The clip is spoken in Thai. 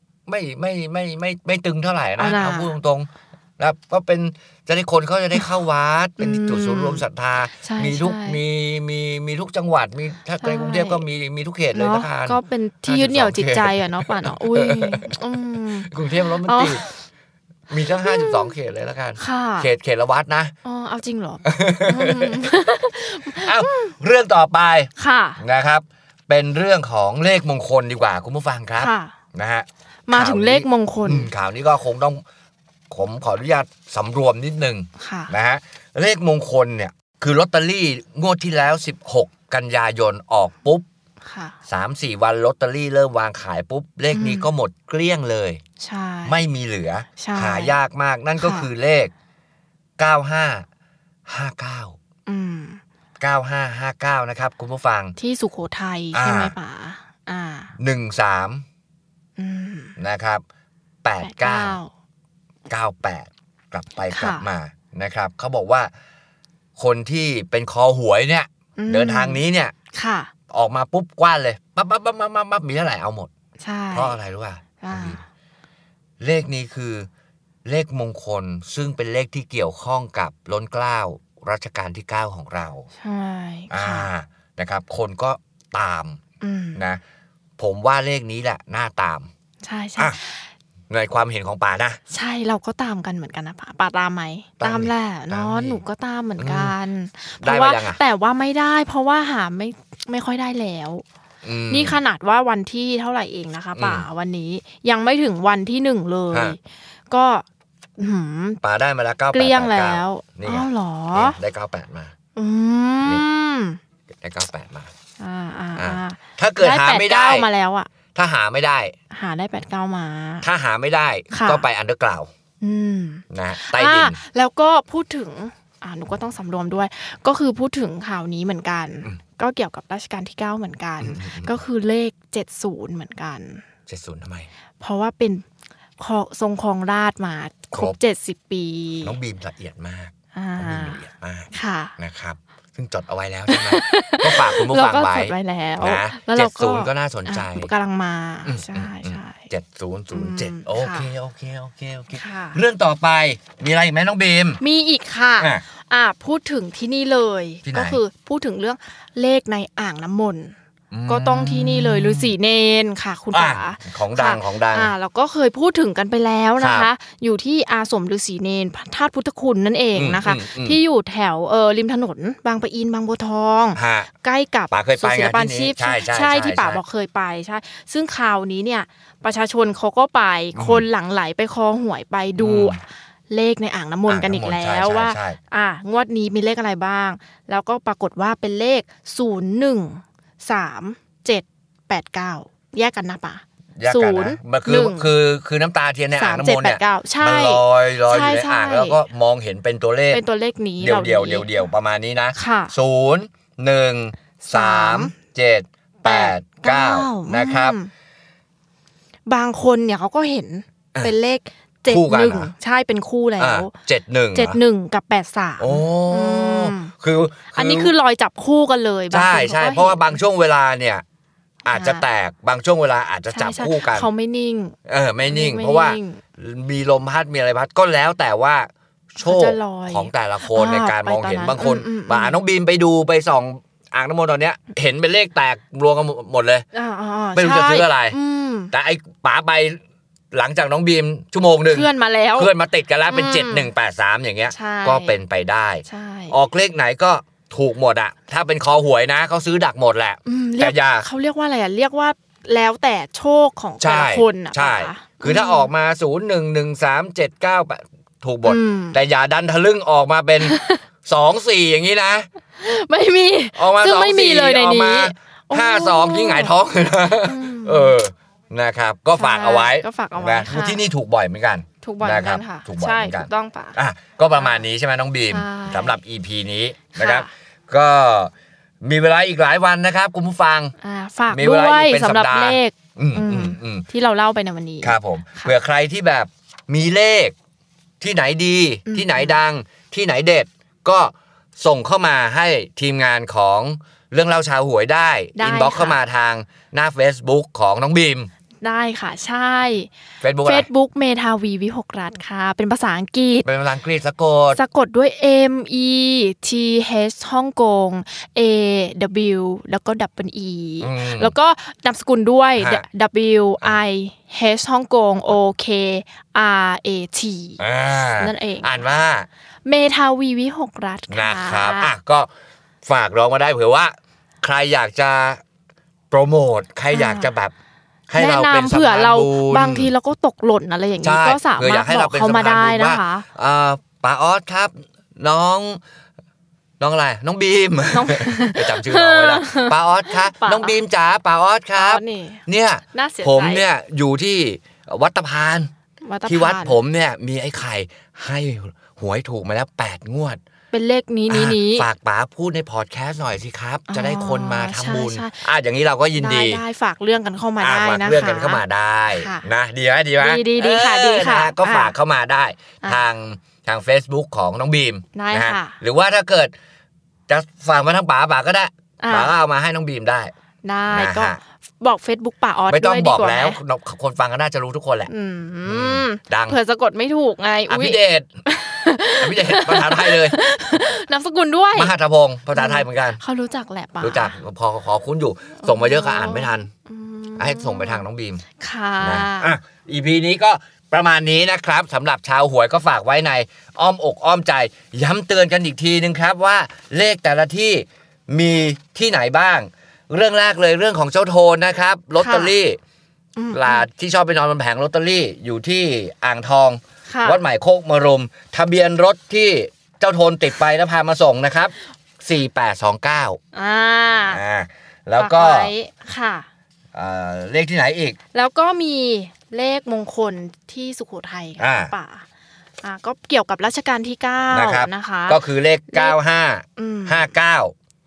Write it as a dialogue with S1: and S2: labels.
S1: ไม่ไม่ไม่ไมไม่ไม่ตึงเท่าไหร่นะ
S2: อ่านะ
S1: เอาพูดตรงๆแล้วก็เป็นจะได้คนเขาจะได้เข้าวัด เป็นจุดศูนย์รวมศรัทธา
S2: ใช่
S1: มีทุก
S2: ใช่
S1: มีมีมีทุกจังหวัด มีถ้า
S2: ใช่
S1: ในกรุงเทพก็มีมีทุกเขตเลย
S2: เนาะ
S1: นะคะ
S2: ก็เป็นที่ยึดเหนี่ยวจิตใจอะเนาะป่าเนาะอุ้ยอืม
S1: กรุงเทพรถมัน
S2: อ๋อ
S1: ติดมีทั้งห้าสิบสองเขตเลยละกัน
S2: ค่ะ
S1: เขตเขตละวัดนะ
S2: อ๋อเอาจริงเหรออืม
S1: อ้าวเรื่องต่อไป
S2: ค่ะ
S1: นะครับ เป็นเรื่องของเลขมงคลดีกว่าคุณผู้ฟังครับ
S2: ค่ะ
S1: นะฮะ
S2: มาถึงเลขมงคล
S1: อืมข่าวนี้ก็คงต้องผมขออนุญาตสำรวมนิดนึง
S2: ค่ะ
S1: นะฮะเลขมงคลเนี่ย คือลอตเตอรี่งวดที่แล้ว 16 กันยายนออกปุ๊บ
S2: ค่ะ
S1: 3 4 วันลอตเตอรี่เริ่มวางขายปุ๊บ เลขนี้ก็หมดเกลี้ยงเลย
S2: ใช่
S1: ไม่มีเหลือ
S2: ใช่
S1: หายากมากนั่นก็
S2: ค่ะ
S1: คือเลข 95 59
S2: อืม
S1: 9559 นะครับ คุณผู้ฟัง
S2: ที่สุโขทัย
S1: อ่า
S2: ใช่ไหมป๋าอ่า
S1: 13
S2: อืม
S1: นะครับ
S2: แปดเก้า
S1: 89 98 กลับไป
S2: ค่ะ
S1: กลับมานะครับเขาบอกว่าคนที่เป็นคอหวยเนี่ย
S2: อืม
S1: เดินทางนี้เนี่ย
S2: ค่ะ
S1: ออกมาปุ๊บกว้านเลยปั๊บปั๊บปั๊บปั๊บปั๊บปั๊บมีเท่าไหร่เอาหมด
S2: ใช่
S1: เพราะอะไรรู้ป่ะ
S2: อ่า
S1: เลขนี้คือเลขมงคลซึ่งเป็นเลขที่เกี่ยวข้องกับล้นเกล้ารัชกาลที่ 9 ของเรา
S2: ใช่
S1: อ่า
S2: ค่ะ
S1: นะครับ คนก็ตาม
S2: อืม
S1: นะ ผมว่าเลขนี้แหละน่าตาม
S2: ใช่ใช่
S1: อ่ะในความเห็นของป่านะ
S2: ใช่เราก็ตามกันเหมือนกันนะป่าป่าตามไหม
S1: ตา
S2: ตาม ม
S1: ดิ
S2: แหละ
S1: ตา
S2: เนาะ
S1: มดิ
S2: หนูก็ตามเหมือนกันเพ
S1: ได้
S2: ราะ
S1: มา
S2: ว่า
S1: ยังอะ
S2: แต่ว่าไม่ได้ เพราะว่าหาไม่ไม่ค่อยได้แล้ว
S1: อืม
S2: นี่ขนาดว่าวันที่เท่าไหร่เองนะคะ ป่า
S1: อืม
S2: วันนี้ยังไม่ถึงวันที่หนึ่งเลย
S1: ฮะ
S2: ก็อื้อหือ
S1: ป่าได้มาแล้วเก้า
S2: เกลี้ยงแล้ว
S1: นี่ไง
S2: อ้าวเหรอ
S1: เนี่ยได้เก้าแปดมา
S2: อื
S1: นี่
S2: ม
S1: ได้เก้าแปดมา
S2: อ่าอ่า
S1: อ่า
S2: อ่า
S1: ถ้าเกิดหา
S2: แปด
S1: ไม่
S2: เก้า
S1: ได้
S2: มาแล้วอ่ะ
S1: ถ้าหาไม่ได้
S2: หาได้แปดเก้ามา
S1: ถ้าหาไม่ได้
S2: ค่ะ
S1: ก็ไปอันเดอร์กล่าว
S2: อืม
S1: นะใต้ดิน
S2: อ่ะแล้วก็พูดถึงอ่าหนูก็ต้องสำรวมด้วย ก็คือพูดถึงข่าวนี้เหมือนกัน
S1: อืม
S2: ก็เกี่ยวกับรัชกาลที่ 9 เหมือนกัน ก็คือเลข 70 เหมือนกัน
S1: เจ็ดศูนย์ทำไม
S2: เพราะว่าเป็นครองทรงครองราชย์มาคร
S1: ครบ
S2: บ 70 ปี
S1: น้องบีมละเอียดมาก
S2: อ่า
S1: น้องบีมละเอียดมาก
S2: ค่ะ
S1: นะครับ ซึ่งจดเอาไว้แล้วใช่ ไหมก็ฝากคุณผู้
S2: เรา
S1: ฟัง
S2: ก็
S1: ไว้
S2: จดไว้แล้ว
S1: นะ
S2: แล้ว
S1: เจ็
S2: เรา
S1: ดศูนย์ก็น่าสนใจ
S2: อ่ะกำลังมาใช่ใช่
S1: เจ็ดศูนย์ศูนย์เจ็ด
S2: อืม
S1: โอเค
S2: ค่ะ
S1: โอเคโอเคโอเค
S2: ค่ะ
S1: เรื่องต่อไปมีอะไรอีกไหมน้องบีม
S2: มีอีกค่ะ
S1: อ่ะ
S2: อ่าพูดถึงที่นี่เลย
S1: ที่ไหน
S2: ก็คือพูดถึงเรื่องเลขในอ่างน้ำมนต์ ก็ต้องที่นี่เลยฤาษีเนนค่ะ คุณ
S1: อ่ะ
S2: ป๋า
S1: ของดัง
S2: ค่ะ
S1: ของดัง
S2: อ่าเราก็เคยพูดถึงกันไปแล้วนะคะ อยู่ที่อาสมฤาษีเนนพระธาตุพุทธคุณนั่นเองนะคะ
S1: อืมอืมอืม
S2: ที่อยู่แถวเออริมถนนบางปะอินบางบัวทอง
S1: ฮะ
S2: ใกล้กับ
S1: ป๋าเคยไป
S2: ศูนศิลปา
S1: ไง
S2: ชี
S1: ที่
S2: พ
S1: นี่ใช่ใช่
S2: ใช่
S1: ใช่
S2: ที่ป๋า
S1: ใช่
S2: บอกเคยไปใช่ ซึ่งคราวนี้เนี่ยประชาชนเขาก็ไปคนหลั่งไหลไปคอหวยไปดู
S1: อืม
S2: เลขในอ่างน้ำมนต์กันอีก
S1: อ่างน้ำมนต์
S2: แล้ว
S1: ใช่ใช่
S2: ว่า
S1: ใช่
S2: อ่ะงวดนี้มีเลขอะไรบ้าง แล้วก็ปรากฏว่าเป็นเลข 0 1 3 7 8 9 แยกกันนะป๋า
S1: ยากกัน
S2: ศูนย์
S1: นะมันคือ
S2: หนึ่ง
S1: คือคือน้ำตาเทียนในอ่างน้ำมนต์เนี่ย
S2: สามเจ็ดแปดเก้าใช่
S1: มันลอยลอยอยู่ใน
S2: ใช่
S1: อ่าง
S2: ใช่
S1: แล้วก็มองเห็นเป็นตัวเลข
S2: เป็นตัวเลขนี้
S1: เดี่ยวเดี่ย
S2: ห
S1: ว
S2: ล่านี้
S1: เดี่ยวเดี่ยวประมาณนี้นะ
S2: ค่ะ
S1: ศูนย์หนึ่งสา
S2: สา
S1: ม
S2: ม
S1: เจ็ดแปดเก้า
S2: อืม
S1: นะครับ
S2: บางคนเนี่ยเขาก็เห็นเป็นเลขเจ็ด
S1: คู่กัน
S2: หนึ่ง
S1: เหรอ
S2: ใช่เป็นคู่แล้
S1: อ่าว เจ็ดหนึ่ง
S2: เจ็ดหนึ่งกับแปดสาม
S1: โอ้
S2: อืม
S1: คือ
S2: อันนี้คือรอยจับคู่กันเลยบาง
S1: ใช่
S2: คน
S1: ใช่
S2: ขก็
S1: เพราะว่า
S2: ห็น
S1: บางช่วงเวลาเนี่ย อาจจะ
S2: อ่า
S1: แตกบางช่วงเวลาอาจจะ
S2: ใช่
S1: จับ
S2: ใช่
S1: คู่กัน
S2: เขาไม่นิ่ง
S1: เออไม่นิ่ง
S2: ไม่
S1: เพราะว่า
S2: นิ่ง
S1: มีลมพัดมีอะไรพัดก็แล้วแต่ว่าโชค
S2: เขาจะลอย
S1: ของแต่ละคนใน
S2: อ่า
S1: การมองเห็น
S2: ไปตอนนั้น
S1: บางคน
S2: อืมอืมอืม
S1: บาน้องบีมไปดูไปส่องอ่างน้ำมนต์ตอนเนี้ย เห็นเป็นเลขแตกรวมกันหมดเลย
S2: อ่าอ่า
S1: ไม่รู้จะซื้ออะไร
S2: อืม
S1: แต่ไอ้ป๋าไปหลังจากน้องบีมชั่วโมงหนึ่ง
S2: เคลื่อนมาแล้ว
S1: เคลื่อนมาติดกันแล้วเป็น
S2: อืม
S1: เจ็ดหนึ่งแปดสามอย่างเงี้ย
S2: ใช่
S1: ก็เป็นไปได้
S2: ใช่
S1: ออกเลขไหนก็ถูกหมดอะถ้าเป็นคอหวยนะเขาซื้อดักหมดแหละ
S2: อืมเรี
S1: แต่
S2: ก
S1: อยา
S2: เขาเรียกว่าอะไรอ่ะเรียกว่าแล้วแต่โชคของแต่ละ
S1: ใช่
S2: คนอ่ะ
S1: ใช่
S2: ป่ะ
S1: คือถ้าออกมา 0 1 1 3 7 9 8ถูกบท
S2: อืม
S1: แต่อย่าดันทะลึ่งออกมา เป็น 2 4 อย่างนี้นะ
S2: ไม่มี
S1: ออกมา
S2: ซึ่ง
S1: สอง
S2: ไม่มี
S1: สี่
S2: เลยใน
S1: ออกมา
S2: นี้โ
S1: ห้าสองยิ่งหงายท้องเลยนะเออนะครับ ก็ฝากเอาไว้
S2: ก็ฝากเอาไว้
S1: นะ
S2: ค่ะ
S1: ที่นี่ถูกบ่อยเหมือนกัน
S2: ถูกบ่อยเหมือนกัน
S1: รับ
S2: ค่ะ
S1: ถูกบ่อย
S2: ใช่
S1: เหมือนกั
S2: ถู
S1: น
S2: กต้องป่ะ
S1: อ่ะก็ประมาณนี้ใช่ไหมน้องบีม
S2: ใช่
S1: สำหรับ EP นี้นะครับ
S2: ค่ะ
S1: ก็มีเวลาอีกหลายวันนะครับคุณผู้ฟัง
S2: อ่าฝาก
S1: มี
S2: ด้
S1: เวลา
S2: วย
S1: อีกเป็นสั
S2: สำ
S1: ป
S2: หรับ
S1: ดาห์
S2: เลข
S1: อืมอืมอืม
S2: ที่เราเล่าไปในวันนี้
S1: ครับผม
S2: ค่ะ
S1: เผื่อใครที่แบบมีเลขที่ไหนดี
S2: อืม
S1: ที่ไหนดังที่ไหนเด็ด ก็ส่งเข้ามาให้ทีมงานของเรื่องเล่าชาวหวยได้ อินบ็อกเข้ามาทางหน้า Facebook ของน้องบีม
S2: ได้ค่ะใช่
S1: Facebook อะไร
S2: Facebook เมทาวีวิหกรัฐค่ะ เป็นภาษาอังกฤษ
S1: เป็นภาษาอังกฤษสะกด
S2: สะกดด้วย M E T H ฮ่องกง A W แล้วก็ W E
S1: อืม
S2: แล้วก็นามสกุลด้วย
S1: ฮะ
S2: W I H ฮ่องกง O K R A T
S1: อ่า
S2: นั่นเอง
S1: อ่านว่า
S2: เมทาวีวิหกรัฐค่ะ
S1: นะครับอ่ะก็ฝากร้องมาได้เผื่อว่า ใครอยากจะโปรโมท ใครอยากจะแบบให้เรา
S2: แนะ
S1: เป็น
S2: นำ
S1: สะ
S2: เผื่อ
S1: พาน
S2: เรา
S1: บุญ
S2: บางทีเราก็ตกหล่นอะไรอย่างนี้
S1: ใช่
S2: ก็สา
S1: คือ
S2: มา
S1: อ
S2: ร
S1: ย
S2: ถ
S1: กให้
S2: บอ
S1: เรา
S2: ก
S1: เป็น
S2: เขา
S1: สะพ
S2: มาได้
S1: บุญ
S2: นะ
S1: ว่
S2: คะ
S1: เอ่อป๋าออสครับ น้อง น้องอะไร น้องบีม
S2: น้อง
S1: ไปจำชื่อน้องไว้ละ ป้าออสคะ
S2: ป้า
S1: น้องบีมจ๋าป้าออสครับ
S2: อ๋อนี่
S1: เนี่ย
S2: น่าเสียใจ
S1: ผมเนี่ยอยู่ที่วัดตะพาน
S2: วัดตะ
S1: ที่วัด
S2: พาน
S1: ผมเนี่ยมีไอ้ไข่ให้หวยถูกมาแล้ว 8 งวด
S2: เป็นเลขนี้นี้นี้
S1: ฝากป๋าพูดในพอดแคสต์หน่อยสิครับ
S2: อ๋อ
S1: จะได้คนมาทำบุญ
S2: ใช่ใช่
S1: อ่ะอย่างนี้เราก็ยิน
S2: ได้
S1: ดี
S2: ได้ฝากเรื่องกันเข้ามา
S1: อ่ะ
S2: ได้
S1: มา
S2: นะคะ
S1: เรื่องกันเข้ามาได้
S2: ค่ะ
S1: นะดีไหมดีไหม
S2: ดีดีดีค่ะ
S1: เออ
S2: ดีค่ะ
S1: นก็ฝากเข้ามาได้
S2: อ่ะ
S1: ทางทาง Facebook ของน้องบีม
S2: ได้
S1: นะฮ
S2: ค่ะ
S1: หรือว่าถ้าเกิดจะฝากมาทางป๋าป๋าก็ได้
S2: อ่ะ
S1: ป๋าก็เอามาให้น้องบีมได้
S2: ได้
S1: นะฮะ
S2: ก็บอก Facebook ป่าออส
S1: ไม่ต้อง
S2: ด้วย
S1: บ
S2: ดี
S1: อก
S2: กว่า
S1: แล้ว
S2: ไหม
S1: คนฟังก็น่าจะรู้ทุกคนแหละ
S2: อืม
S1: ดัง
S2: เผื่อสะกดไม่ถูกไง
S1: อ
S2: อุ้ย
S1: ภิเด ชอภิเดชภาษาไทยเลย
S2: นามสกุลด้วย
S1: มหาธพงศ์ภาษาไทยเหมือนกัน
S2: เขารู้จักแหละป่า
S1: รู้จักพอขอคุ้นอยู่ ส่งมาเยอะก็อ่านไม่ทัน
S2: อืม
S1: ให้ส่งไปทางน้องบีม
S2: ค่ะ
S1: นะอ่ะ EP นี้ก็ประมาณนี้นะครับสำหรับชาวหวยก็ฝากไว้ในอ้อมอกอ้อมใจ ย้ำเตือนกันอีกทีนึงครับว่าเลขแต่ละที่มีที่ไหนบ้าง เรื่องแรกเลยเรื่องของเจ้าโทนนะครับลอตเตอรี่
S2: อืม
S1: หลาดที่ชอบไปนอนบนแผงลอตเตอรี่อยู่ที่อ่างทอง
S2: ค่ะ
S1: วัดใหม่โคกมรุม ทะเบียนรถที่เจ้าโทนติดไปแล้วพามาส่งนะครับ 4829
S2: อ่า
S1: อ่าแล้วก็
S2: ฝาไค่ะ
S1: เอ่อเลขที่ไหนอีก
S2: แล้วก็มีเลขมงคลที่สุโขทัยค่ะ
S1: อ่า
S2: ป่าอ่าก็เกี่ยวกับรัชกาลที่9
S1: นะครับ
S2: นะคะ
S1: ก็คือเลข 95
S2: อืม
S1: 59